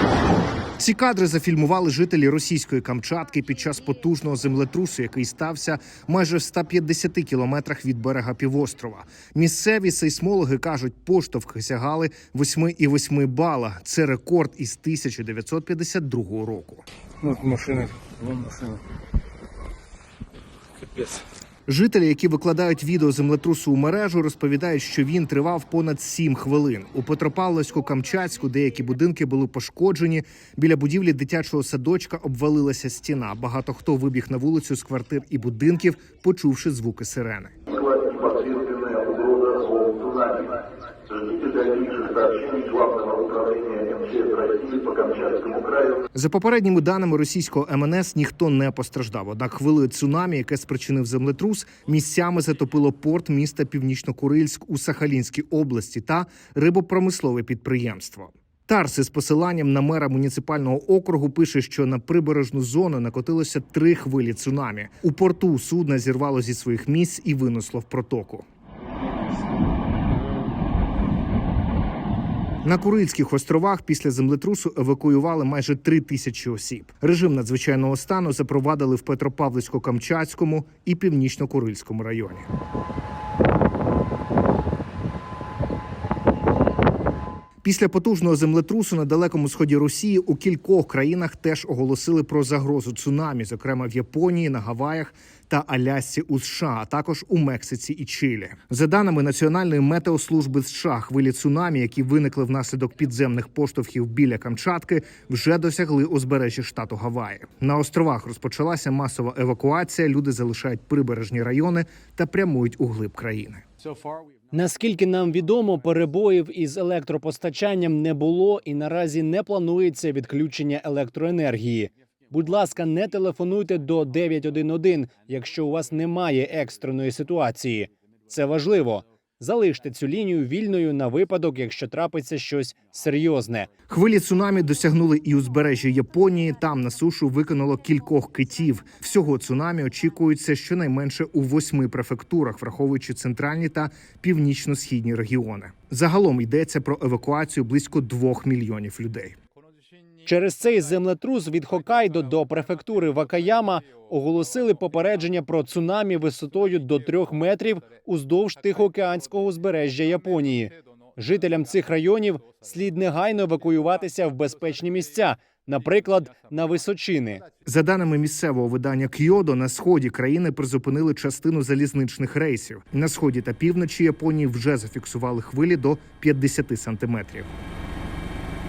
Ці кадри зафільмували жителі російської Камчатки під час потужного землетрусу, який стався майже в 150 кілометрах від берега півострова. Місцеві сейсмологи кажуть, поштовхи сягали 8,8 бала. Це рекорд із 1952 року. Ну, машини, вон машина. Капець. Жителі, які викладають відео землетрусу у мережу, розповідають, що він тривав понад сім хвилин. У Петропавловську-Камчатську деякі будинки були пошкоджені. Біля будівлі дитячого садочка обвалилася стіна. Багато хто вибіг на вулицю з квартир і будинків, почувши звуки сирени. За попередніми даними російського МНС, ніхто не постраждав. Однак хвилею цунамі, яке спричинив землетрус, місцями затопило порт міста Північно-Курильськ у Сахалінській області та рибопромислове підприємство. Тарси з посиланням на мера муніципального округу пише, що на прибережну зону накотилося три хвилі цунамі. У порту судна зірвало зі своїх місць і винесло в протоку. На Курильських островах після землетрусу евакуювали майже три тисячі осіб. Режим надзвичайного стану запровадили в Петропавловську-Камчатському і Північно-Курильському районі. Після потужного землетрусу на далекому сході Росії у кількох країнах теж оголосили про загрозу цунамі, зокрема в Японії, на Гаваях та Алясці у США, а також у Мексиці і Чилі. За даними Національної метеослужби США, хвилі цунамі, які виникли внаслідок підземних поштовхів біля Камчатки, вже досягли узбережжя штату Гаваї. На островах розпочалася масова евакуація. Люди залишають прибережні райони та прямують у глиб країни. Наскільки нам відомо, перебоїв із електропостачанням не було і наразі не планується відключення електроенергії. Будь ласка, не телефонуйте до 911, якщо у вас немає екстреної ситуації. Це важливо. Залиште цю лінію вільною на випадок, якщо трапиться щось серйозне. Хвилі цунамі досягнули і узбережжя Японії. Там на сушу викинуло кількох китів. Всього цунамі очікується щонайменше у восьми префектурах, враховуючи центральні та північно-східні регіони. Загалом йдеться про евакуацію близько двох мільйонів людей. Через цей землетрус від Хокайдо до префектури Вакаяма оголосили попередження про цунамі висотою до трьох метрів уздовж Тихоокеанського узбережжя Японії. Жителям цих районів слід негайно евакуюватися в безпечні місця, наприклад, на височини. За даними місцевого видання Кйодо, на сході країни призупинили частину залізничних рейсів. На сході та півночі Японії вже зафіксували хвилі до 50 сантиметрів.